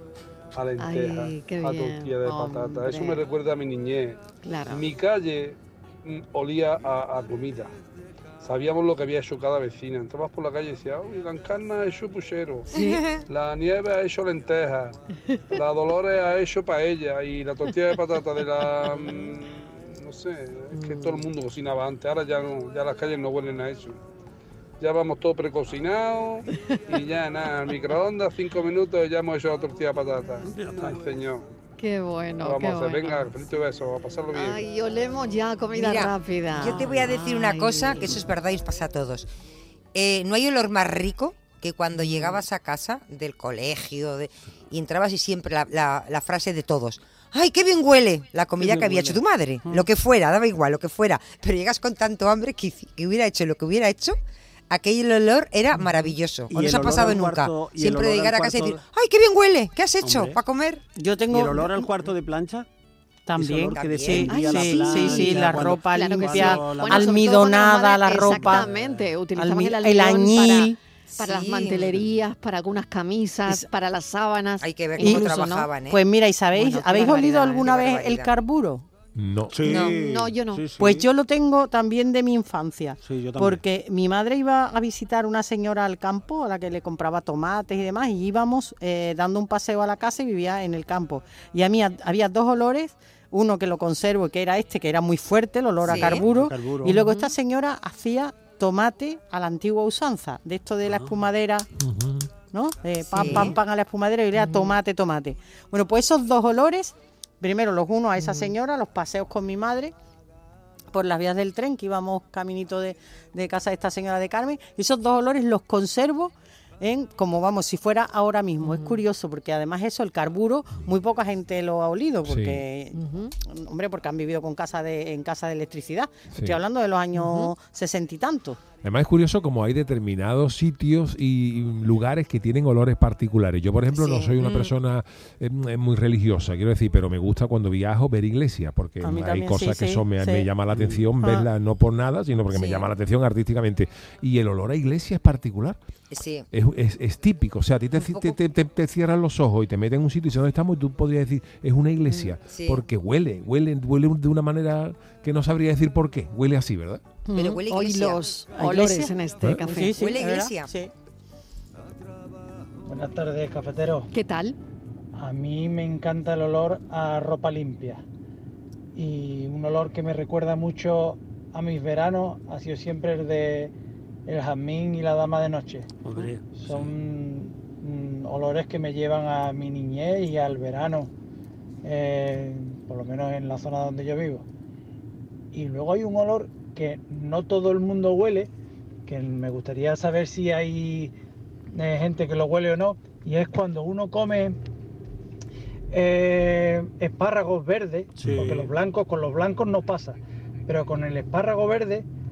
a lenteja, Ay, qué a bien, tortilla de patata. Eso me hombre. recuerda a mi niñez. Claro. Mi calle mm, olía a, a comida. Sabíamos lo que había hecho cada vecina. Entrabas por la calle y decías, uy, la encarna ha hecho puchero, la nieve ha hecho lenteja, la Dolores ha hecho paella y la tortilla de patata de la... mm, no sé, es que todo el mundo cocinaba antes, ahora ya no, ya las calles no huelen a eso. Ya vamos todo precocinados y ya nada, al microondas cinco minutos y ya hemos hecho la tortilla de patata. Ay, señor. Qué ¿qué bueno, vamos qué a hacer, bueno. venga, frito beso, a pasarlo bien. Ay, olemos ya comida Mira, rápida. Yo te voy a decir una Ay. cosa, que eso es verdad y os pasa a todos. Eh, no hay olor más rico que cuando Mm. llegabas a casa del colegio de- y entrabas y siempre la, la- la frase de todos. ¡Ay, qué bien huele! La comida que había hecho tu madre. Mm. Lo que fuera, daba igual, lo que fuera. Pero llegas con tanto hambre que, hici- que hubiera hecho lo que hubiera hecho, aquel olor era maravilloso. Mm. Y No el nos ha olor pasado al nunca. cuarto- y el siempre de olor al llegar a casa y decir, cuarto- ¡ay, qué bien huele! ¿Qué has hecho Hombre. para comer? Yo ¿Y tengo el olor al cuarto de plancha? también. Ese olor que Sí, también. desprendía la sí, sí, sí, plancha la cuando- ropa Claro que limpia, sí. Bueno, sobre todo cuando almidonada, las la madres- ropa. Exactamente, utilizaban Almi- el, el almidón añil. Para, para Sí. las mantelerías, para algunas camisas, Es- para las sábanas. Hay que ver Y- cómo incluso, ¿no? trabajaban, ¿eh? Pues mira, ¿y sabéis? Bueno, qué ¿Habéis olido barbaridad, alguna qué vez el barbaridad. carburo? No. Sí, No, no, yo no. sí, sí. Pues yo lo tengo también de mi infancia. Sí, yo también. Porque mi madre iba a visitar una señora al campo a la que le compraba tomates y demás, y íbamos eh, dando un paseo a la casa y vivía en el campo. Y a mí ha- había dos olores, uno que lo conservo, que era este, que era muy fuerte, el olor a Sí. carburo, A carburo. y luego esta señora hacía tomate a la antigua usanza, de esto Ah. de la espumadera. ¿no? Eh, pan, Sí. pan, pan a la espumadera y olía a tomate, tomate. Bueno, pues esos dos olores, primero los unos a esa señora, los paseos con mi madre por las vías del tren, que íbamos caminito de, de casa de esta señora de Carmen, y esos dos olores los conservo. En, como vamos, si fuera ahora mismo. Es curioso porque además eso, el carburo, muy poca gente lo ha olido porque, hombre, porque han vivido con casa de, en casa de electricidad. Sí. Estoy hablando de los años sesenta y tantos. Además es curioso como hay determinados sitios y lugares que tienen olores particulares. Yo, por ejemplo, no Sí. soy mm. una persona eh, muy religiosa, quiero decir, pero me gusta cuando viajo ver iglesias, porque A mí hay también, cosas sí, que sí, son, me, sí. Mm. Ah. me llama la atención verlas, no por nada, sino porque me Sí. llama la atención artísticamente. Y el olor a iglesia es particular, Sí. es, es- es típico. O sea, a ti te, Un te- te- te- te cierran los ojos y te meten en un sitio y dicen, ¿dónde estamos? Y tú podrías decir, es una iglesia, Mm, sí. porque huele, huele, huele de una manera que no sabría decir por qué, huele así, ¿verdad? Pero huele a Hoy iglesia. los ¿A olores iglesia? en este ¿Eh? café. Huele a ¿verdad? iglesia. Sí. Buenas tardes, cafetero. ¿Qué tal? A mí me encanta el olor a ropa limpia. Y un olor que me recuerda mucho a mis veranos ha sido siempre el de el jazmín y la dama de noche. Hombre, Son mm, olores que me llevan a mi niñez y al verano, eh, por lo menos en la zona donde yo vivo. Y luego hay un olor que no todo el mundo huele, que me gustaría saber si hay eh, gente que lo huele o no, y es cuando uno come eh, espárragos verdes, Sí. porque los blancos, con los blancos no pasa, pero con el espárrago verde